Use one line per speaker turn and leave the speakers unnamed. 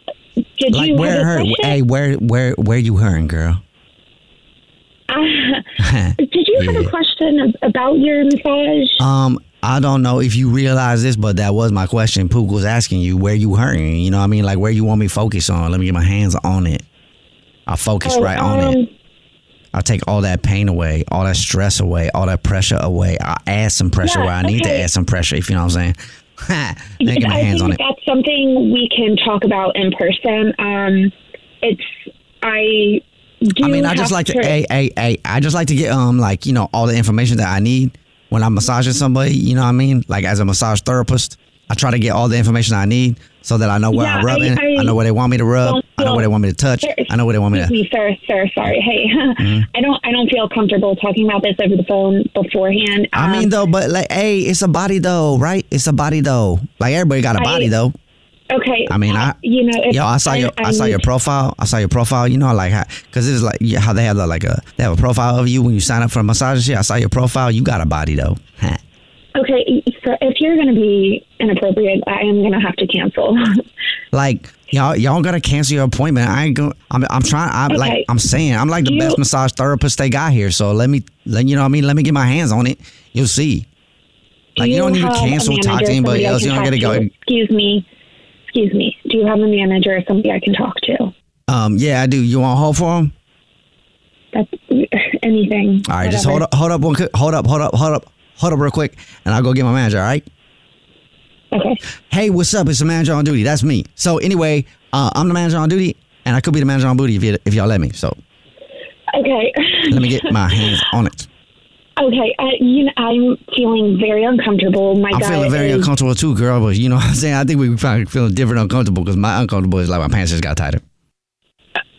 you did
like
you have
where
a
her?
question?
Hey, where where where you hurting, girl?
Uh, did you have a question ab- about your massage?
Um, I don't know if you realize this, but that was my question. Pook was asking you where you hurting. You know what I mean? Like where you want me focus on? Let me get my hands on it. I focus
Oh,
right on
um,
it. I take all that pain away, all that stress away, all that pressure away. I add some pressure
Yeah,
where I need to
okay.
add some pressure. If you know what I'm saying? Ha! Let me get my
I
hands
think
on it.
that's something we can talk about in person. Um, it's I do.
I mean, I
have
just like to,
to
hey, hey, hey, I just like to get um, like you know, all the information that I need when I'm massaging somebody. You know what I mean? Like as a massage therapist, I try to get all the information I need so that I know where
Yeah,
I'm
I-
rubbing. I,
I
know where they want me to rub.
don't
I know
feel-
where they want me to touch.
Sir,
I know where they want me
Excuse
to.
me, sir, sir, sorry. Hey,
Mhm.
I don't, I don't feel comfortable talking about this over the phone beforehand.
I mean,
Um,
though, but like, hey, it's a body though, right? It's a body though. Like everybody got a
I-
body though.
okay.
I mean, I
you know, if
yo, I saw your I, saw
need-
your profile. I saw your profile. You know, I like how because it's like yeah, how they have the, like a they have a profile of you when you sign up for a massage. and shit. I saw your profile. You got a body though. Ha.
Okay, so if you're going to be inappropriate, I am going to have to cancel.
Like y'all, y'all gotta cancel your appointment. I ain't going. I'm, I'm trying. I'm
Okay.
like, I'm saying, I'm like the
You-
best massage therapist they got here. So let me, let you know what I mean. Let me get my hands on it. You'll see. Like you,
Do
don't need to
have a
cancel, talk
manager,
to anybody
somebody I
else. You
can
don't gotta
talk
go.
Excuse me, excuse me. Do you have a manager or somebody I can talk to?
Um, yeah, I do. You want to hold for him?
That's anything.
All right, just hold
whatever.
up, hold up, one, quick- hold up, hold up, hold up, hold up, real quick, and I'll go get my manager. All right.
Okay.
Hey, what's up? It's the manager on duty. That's me. So anyway, uh, I'm the manager on duty, and I could be the manager on duty if, you, if y'all let me. So
Okay.
let me get my hands on it.
Okay, uh, you know, I'm feeling very uncomfortable. My
I'm
guy
feeling very
is-
uncomfortable too, girl. But you know what I'm saying? I think we probably feeling different uncomfortable because my uncomfortable is like my pants just got tighter.